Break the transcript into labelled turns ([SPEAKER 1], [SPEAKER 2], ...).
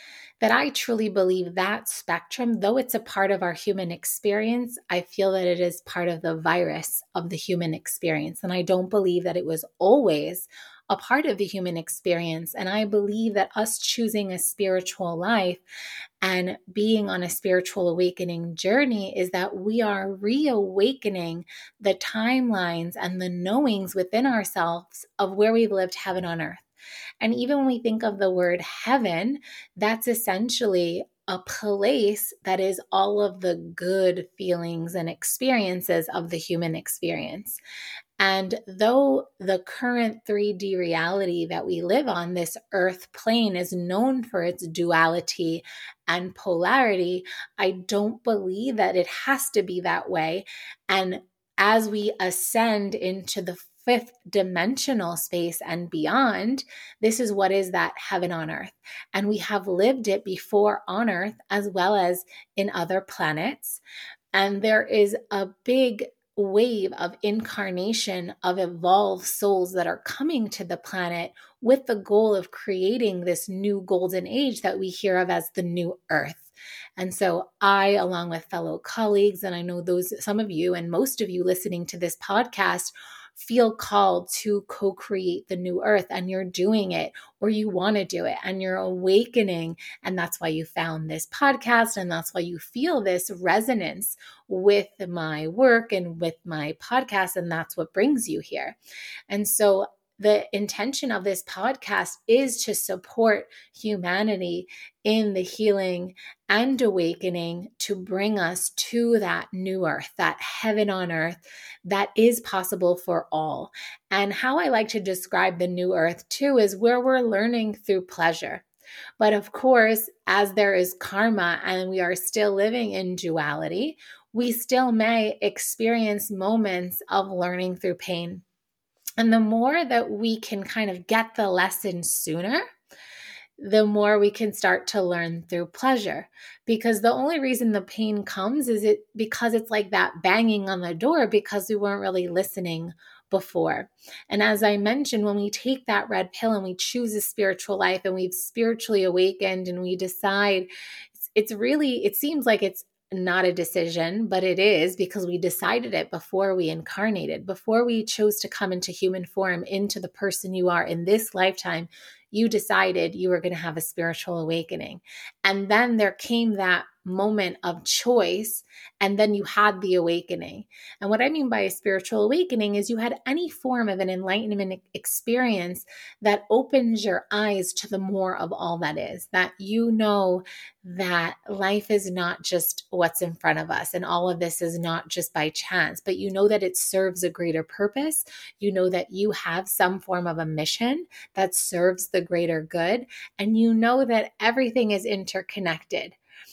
[SPEAKER 1] that I truly believe that spectrum, though it's a part of our human experience, I feel that it is part of the virus of the human experience. And I don't believe that it was always a part of the human experience. And I believe that us choosing a spiritual life and being on a spiritual awakening journey is that we are reawakening the timelines and the knowings within ourselves of where we've lived heaven on earth. And even when we think of the word heaven, that's essentially a place that is all of the good feelings and experiences of the human experience. And though the current 3D reality that we live on, this earth plane, is known for its duality and polarity, I don't believe that it has to be that way. And as we ascend into the fifth dimensional space and beyond, this is what is that heaven on earth. And we have lived it before on earth as well as in other planets. And there is a big wave of incarnation of evolved souls that are coming to the planet with the goal of creating this new golden age that we hear of as the new earth. And so I along with fellow colleagues and I know those some of you and most of you listening to this podcast feel called to co create the new earth and you're doing it or you want to do it and you're awakening. And that's why you found this podcast and that's why you feel this resonance with my work and with my podcast. And that's what brings you here. And so the intention of this podcast is to support humanity in the healing and awakening to bring us to that new earth, that heaven on earth that is possible for all. And how I like to describe the new earth too is where we're learning through pleasure. But of course, as there is karma and we are still living in duality, we still may experience moments of learning through pain. And the more that we can kind of get the lesson sooner, the more we can start to learn through pleasure because the only reason the pain comes is it because it's like that banging on the door because we weren't really listening before. And as I mentioned, when we take that red pill and we choose a spiritual life and we've spiritually awakened and we decide it's really it seems like it's not a decision, but it is because we decided it before we incarnated, before we chose to come into human form, into the person you are in this lifetime. You decided you were going to have a spiritual awakening. And then there came that moment of choice and then you had the awakening. And what I mean by a spiritual awakening is you had any form of an enlightenment experience that opens your eyes to the more of all that is, that you know that life is not just what's in front of us and all of this is not just by chance, but you know that it serves a greater purpose. You know that you have some form of a mission that serves the greater good. And you know that everything is interconnected